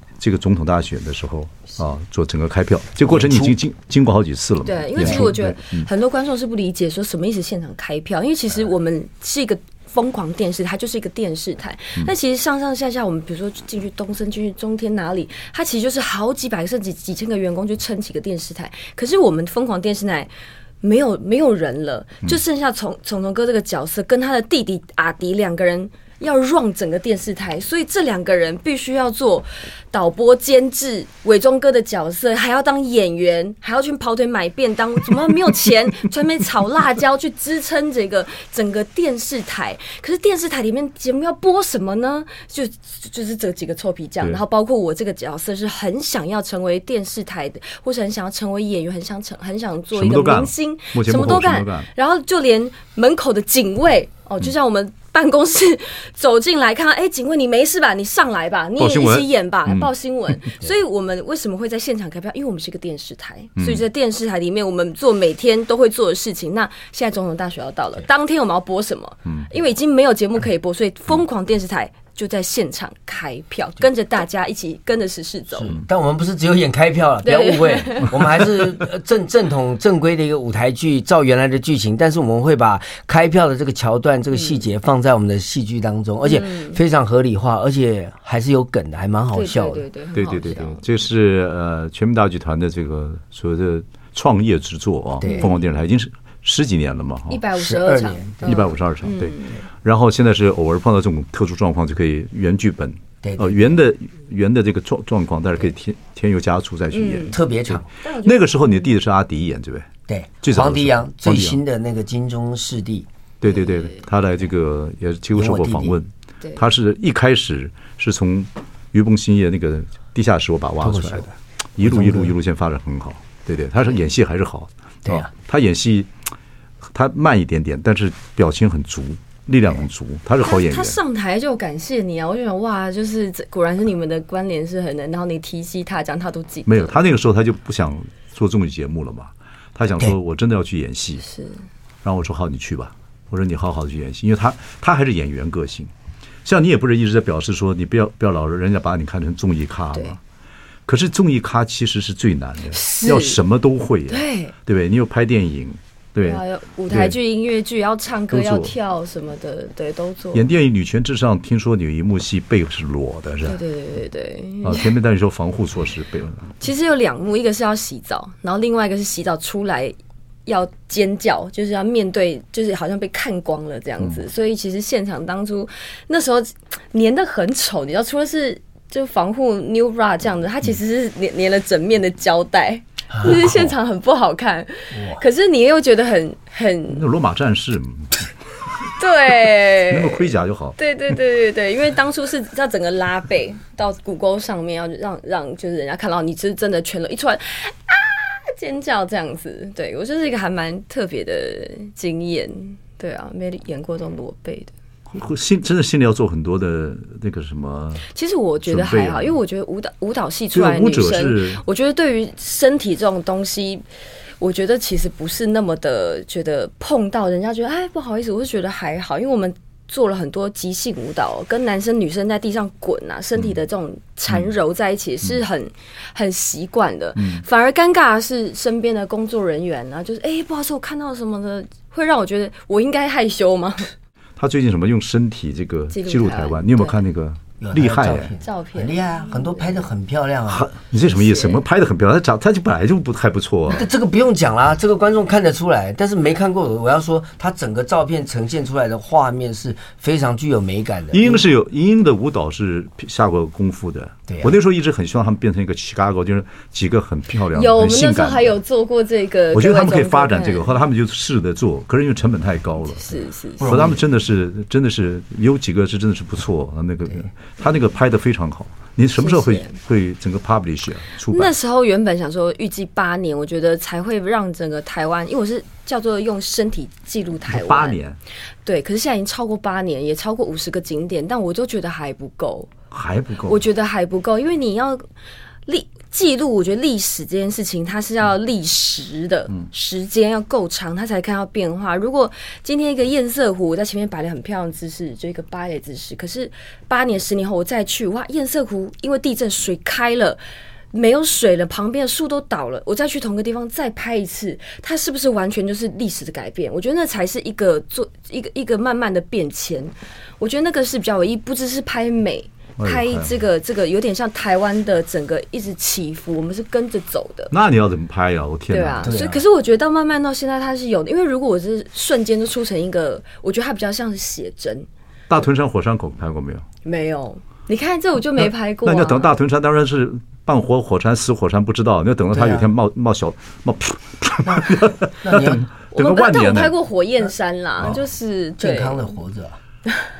这个总统大选的时候啊做整个开票。这个过程你已经经经过好几次了嘛？嗯对，因为演其实出我觉得对很多观众是不理解说什么意思现场开票，因为其实我们是一个。疯狂电视台就是一个电视台，嗯那其实上上下下，我们比如说进去东森、进去中天哪里，它其实就是好几百甚至几千个员工去撑起一个电视台。可是我们疯狂电视台没有没有人了，就剩下虫虫虫哥这个角色跟他的弟弟阿迪两个人要 run 整个电视台，所以这两个人必须要做导播、监制、伟忠哥的角色，还要当演员，还要去跑腿买便当，怎么没有钱？ 专门炒辣椒去支撑这个整个电视台。可是电视台里面节目要播什么呢？就就是这几个臭皮匠，对然后包括我这个角色是很想要成为电视台的，或是很想要成为演员，很想成很想做什一么个都干明星，目前什么幕后都什干么都干，嗯然后就连门口的警卫哦，就像我们办公室走进来看到，哎，警卫你没事吧？你上来吧，你报也新一闻起演吧嗯，报 新闻。所以我们为什么会在现场开票？因为我们是一个电视台，嗯所以在电视台里面，我们做每天都会做的事情。那现在总统大选要到了，当天我们要播什么？嗯因为已经没有节目可以播，所以疯狂电视台。就在现场开票，跟着大家一起跟着时事走。但我们不是只有演开票了，不要对误会， 我们还是呃正正统正规的一个舞台剧，照原来的剧情，但是我们会把开票的这个桥段、这个细嗯节放在我们的戏剧当中，而且非常合理化，而且还是有梗的，还蛮好对笑对的。对对，很对好对对对笑，这是呃全民大剧团的这个所谓的创业之作啊对，凤凰电视台已经是哦十几年了嘛，哈，一百五十12二场年，嗯一百五十二场，对。然后现在是偶尔碰到这种特殊状况，就可以原剧本，对对呃，原的原的这个状状况，但是可以添添油加醋再去演。嗯特别场，那个时候你的弟弟是阿迪演，对不对？对，最早的黄迪时候阳最黄迪阳新的那个金钟视帝，对对对，他来这个也几乎受过访问。对他是一开始是从于梦新业那个地下室我把挖出来脱的口秀，一路一路一路现在发展很好。对对，他是演戏还是好。对啊啊，他演戏他慢一点点，但是表情很足，力量很足，他是好演员。他上台就感谢你啊！我就想哇，就是这果然是你们的关联是很能，然后你提起他讲，他都记得。没有，他那个时候他就不想做综艺节目了嘛，他想说我真的要去演戏。是然后我说好，你去吧。我说你好好的去演戏，因为他他还是演员个性。像你也不是一直在表示说你不要不要老是人家把你看成综艺咖对嘛。可是综艺咖其实是最难是的，要什么都会呀、对对不对？你又拍电影，对，啊，有舞台剧、音乐剧，要唱歌、都做要跳什么的，对，都做。演对电影《女权至上》，听说你有一幕戏背是裸的，是吧？对对对对，啊，前面带你说防护措施背，其实有两幕，一个是要洗澡，然后另外一个是洗澡出来要尖叫，就是要面对，就是好像被看光了这样子。所以其实现场当初那时候嗯粘的很丑，你知道，除了是就防护 New Bra 这样子，它其实是粘粘了整面的胶带。就是现场很不好看，可是你又觉得很很那罗马战士对，那个盔甲就好。对对对对对，因为当初是要整个拉背到骨沟上面，要让让就是人家看到你是真的全裸一出来啊尖叫这样子。对我就是一个还蛮特别的经验，对啊，没演过这种裸背的。心真的心里要做很多的那个什么，其实我觉得准备还啊好，因为我觉得舞蹈舞蹈系出这个来的舞女者生，是我觉得对于身体这种东西，我觉得其实不是那么的觉得碰到人家觉得哎不好意思，我是觉得还好，因为我们。做了很多即兴舞蹈，跟男生女生在地上滚啊，身体的这种缠揉在一起嗯是很、很习惯的。反而尴尬的是身边的工作人员啊，就是哎、不好意思，我看到什么的，会让我觉得我应该害羞吗？他最近什么用身体这个记录记录台台湾湾，你有没有对看那个有厉还害有哎？ 照片很厉害啊，很多拍的很漂亮啊他。你这什么意思？谢谢我们拍的很漂亮，他长他就本来就不还不错 啊、这这个不用讲啦，这个观众看得出来，但是没看过的，我要说，它整个照片呈现出来的画面是非常具有美感的。英英是有英英的舞蹈是下过功夫的，对啊呀我那时候一直很希望他们变成一个 Chicago，就是几个很漂亮、有，我啊很们性那感的。时候还有做过这个，我觉得他们可各位以发展观众这个，看后来他们就试着做，可是因为成本太高了。是是可是，是他们真的是，真的是有几个是真的是不错，那个他那个拍的非常好。你什么时候会谢谢会整个 publish 啊出那版？时候原本想说预计八年，我觉得才会让整个台湾，因为我是叫做用身体记录台湾，哦八，年对，可是现在已经超过八年，也超过五十个景点，但我就觉得还不够，还不够。我觉得还不够，因为你要历记录，我觉得历史这件事情它是要历时的，嗯时间要够长，它才看到变化。如果今天一个堰塞湖我在前面摆了很漂亮的姿势，就一个芭蕾姿势，可是八年、十年后我再去，哇，堰塞湖因为地震水开了。没有水了，旁边的树都倒了，我再去同个地方再拍一次，它是不是完全就是历史的改变？我觉得那才是一个做 一个一个慢慢的变迁，我觉得那个是比较有意义，不只是拍美，哎呦拍哎呦这个这个有点像台湾的整个一直起伏，我们是跟着走的。那你要怎么拍呀、我天对哪！啊，对啊所以可是我觉得到慢慢到现在它是有的，因为如果我是瞬间就出成一个，我觉得它比较像是写真，大屯山火山口拍过没有？没有。你看这我就没拍过、那啊你要等大屯山，当然是半活火山、死火山不知道，你要等到它有一天冒、冒小冒，那你要啊我等们个万但我年呢啊拍。过火焰山啦，就是对健康的活着啊、